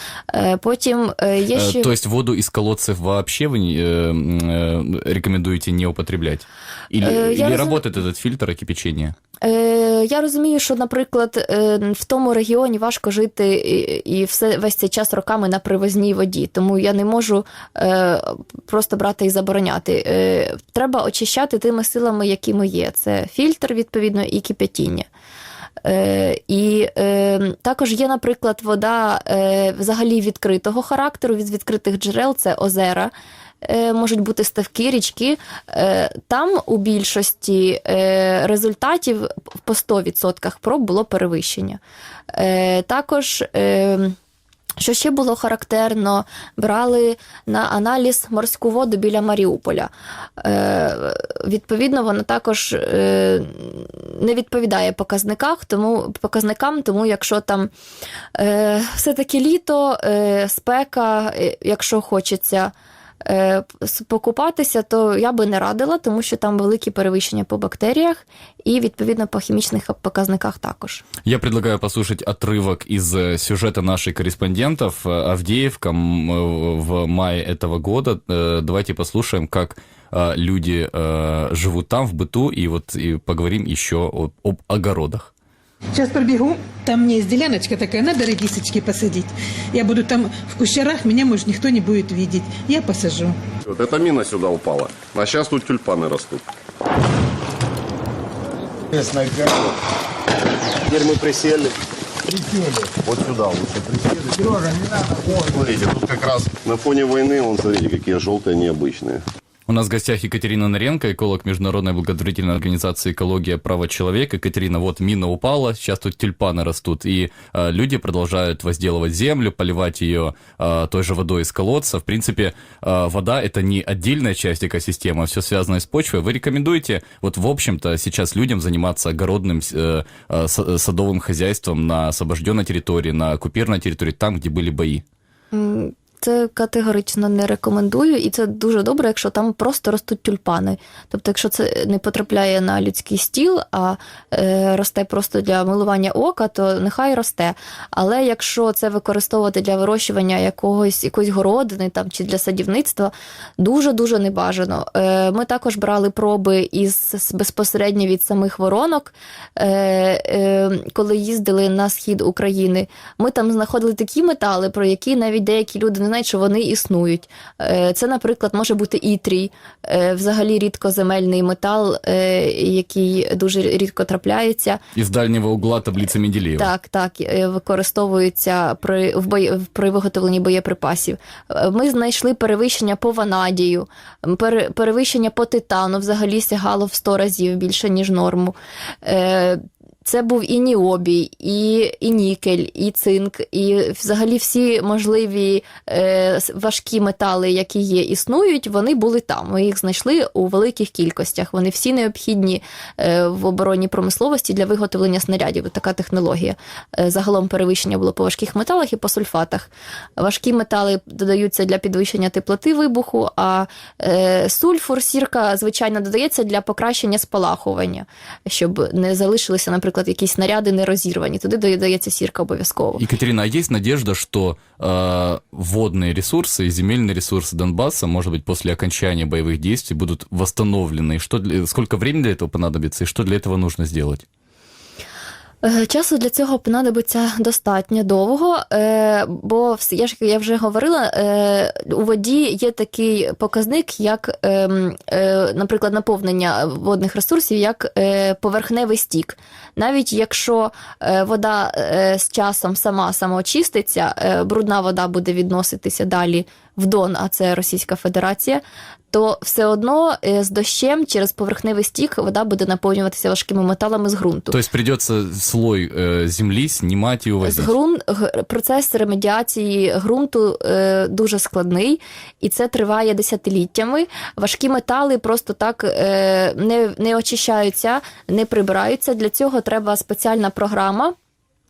Е, потім е, є ще... Тобто воду із колодців взагалі ви рекомендуєте не употребляти? Или, или работает этот фильтр окипячения? Я розумію, що, наприклад, е, в тому регіоні важко жити і, все весь цей час роками на привозній воді, тому я не можу е, просто брати і забороняти. Е, треба очищати тими силами, якими є. Це фільтр, відповідно, і кипятіння. Е, і е, також є, наприклад, вода е, взагалі відкритого характеру від відкритих джерел, це озера. Е, можуть бути ставки, річки. Е, Там у більшості е, результатів по 100% проб було перевищення. Також. Що ще було характерно, брали на аналіз морську воду біля Маріуполя. Відповідно, вона також не відповідає показниках, тому, показникам, тому якщо там все-таки літо, спека, якщо хочеться Е, покупатися, то я би не радила, тому що там великі перевищення по бактеріях і відповідно по хімічних показниках також. Я предлагаю послушать отривок із э, сюжету наших кореспондентів э, Авдіївка э, в мае цього року. Давайте послухаємо, як люди живуть там в быту, и вот и поговорим об об огородах. Сейчас пробегу, там у меня есть деляночка такая, надо редисочки посадить. Я буду там в кущерах, меня, может, никто не будет видеть. Я посажу. Вот эта мина сюда упала. А сейчас тут тюльпаны растут. Теперь мы присели. Вот сюда лучше присели. Смотрите, тут как раз на фоне войны, вон, смотрите, какие желтые необычные. У нас в гостях Екатерина Наренко, эколог Международной благотворительной организации «Экология. Право человека». Екатерина, вот мина упала, сейчас тут тюльпаны растут, и э, люди продолжают возделывать землю, поливать ее э, той же водой из колодца. В принципе, э, вода – это не отдельная часть экосистемы, все связано с почвой. Вы рекомендуете, вот в общем-то, сейчас людям заниматься огородным э, э, садовым хозяйством на освобожденной территории, на оккупированной территории, там, где были бои? Це категорично не рекомендую, і це дуже добре, якщо там просто ростуть тюльпани. Тобто, якщо це не потрапляє на людський стіл, а е, росте просто для милування ока, то нехай росте. Але якщо це використовувати для вирощування якогось якоїсь городини там чи для садівництва, дуже дуже небажано. Е, ми також брали проби із безпосередньо від самих воронок, е, е, коли їздили на схід України. Ми там знаходили такі метали, про які навіть деякі люди не знають, що вони існують. Е, Це, наприклад, може бути ітрій, е, взагалі рідкоземельний метал, е, який дуже рідко трапляється. Из дальнего угла таблица Менделеева. Так, так, використовується при, в бої, при виготовленні боєприпасів. Ми знайшли перевищення по ванадію, перевищення по титану взагалі сягало в 100 разів більше, ніж норму. Це був і ніобій, і, і нікель, і цинк, і взагалі всі можливі е, важкі метали, які є, існують, вони були там. Ми їх знайшли у великих кількостях. Вони всі необхідні е, в оборонній промисловості для виготовлення снарядів. Така технологія. Е, Загалом перевищення було по важких металах і по сульфатах. Важкі метали додаються для підвищення теплоти вибуху, а е, сульфур, сірка, звичайно, додається для покращення спалахування, щоб не залишилися, наприклад, наприклад, якісь снаряди не розірвані. Туди додається сірка обов'язково. Екатерина, а є надіжда, що е, водні ресурси і земельні ресурси Донбасу, може бути, після окончання бойових дій будуть восстановлені? Що, скільки для цього понадобиться і що для цього потрібно зробити? Е, Часу для цього понадобиться достатньо довго, е, бо я ж я вже говорила, е, у воді є такий показник, як, ем, наприклад, наповнення водних ресурсів, як поверхневий стік. Навіть якщо вода з часом сама самоочиститься, брудна вода буде відноситися далі в Дон, а це Російська Федерація, то все одно е, з дощем через поверхневий стік вода буде наповнюватися важкими металами з ґрунту. То есть придется слой э, земли снимать и З ґрунт процес ремедіації ґрунту е, дуже складний, і це триває десятиліттями. Важкі метали просто так е, не, не очищаються, не прибираються. Для цього треба спеціальна програма.